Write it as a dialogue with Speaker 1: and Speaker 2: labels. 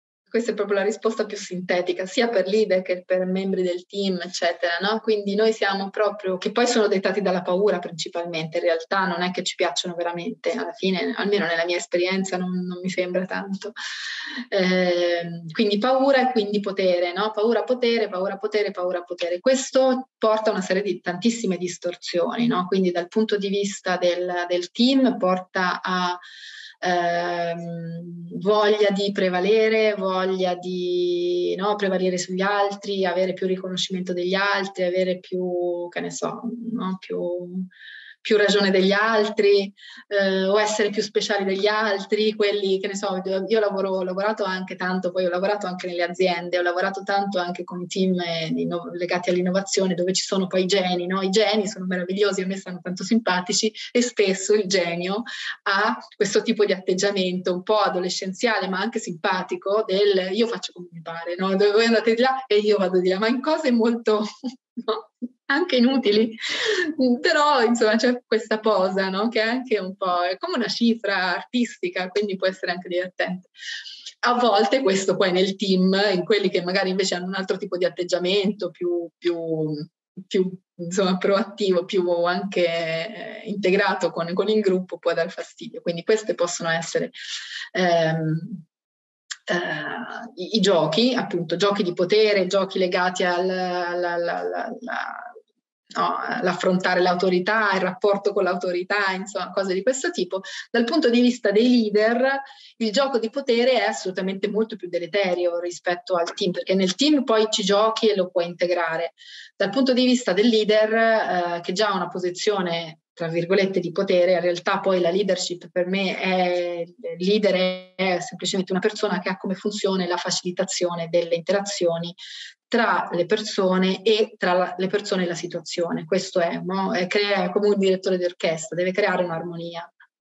Speaker 1: Questa è proprio la risposta più sintetica, sia per leader che per membri del team, eccetera. No? Quindi noi siamo proprio, che poi sono dettati dalla paura principalmente, in realtà non è che ci piacciono veramente, alla fine, almeno nella mia esperienza, non, non mi sembra tanto. Eh, quindi paura e quindi potere, no? paura, potere, paura, potere, paura, potere. Questo porta a una serie di tantissime distorsioni, no? quindi dal punto di vista del, del team porta a ehm, voglia di prevalere, voglia di no, prevalere sugli altri, avere più riconoscimento degli altri, avere più, che ne so, no, più più ragione degli altri eh, o essere più speciali degli altri, quelli che ne so, io lavoro, ho lavorato anche tanto, poi ho lavorato anche nelle aziende, ho lavorato tanto anche con i team eh, legati all'innovazione dove ci sono poi i geni, no? i geni sono meravigliosi, a me stanno tanto simpatici e spesso il genio ha questo tipo di atteggiamento un po' adolescenziale ma anche simpatico del io faccio come mi pare, no? dove voi andate di là e io vado di là, ma in cose molto no? anche inutili, però insomma c'è questa posa no? che è anche un po' è come una cifra artistica, quindi può essere anche divertente. A volte questo poi nel team, in quelli che magari invece hanno un altro tipo di atteggiamento più, più, più insomma, proattivo, più anche eh, integrato con, con, il gruppo, può dar fastidio. Quindi queste possono essere ehm, eh, i, i, giochi, appunto giochi di potere, giochi legati al, al, al, al No, l'affrontare l'autorità, il rapporto con l'autorità, insomma, cose di questo tipo. Dal punto di vista dei leader, il gioco di potere è assolutamente molto più deleterio rispetto al team, perché nel team poi ci giochi e lo puoi integrare. Dal punto di vista del leader, eh, che già ha una posizione tra virgolette, di potere, in realtà poi la leadership per me è, il leader è semplicemente una persona che ha come funzione la facilitazione delle interazioni tra le persone e tra le persone e la situazione. Questo è, no? è, crea, come un direttore di orchestra, deve creare un'armonia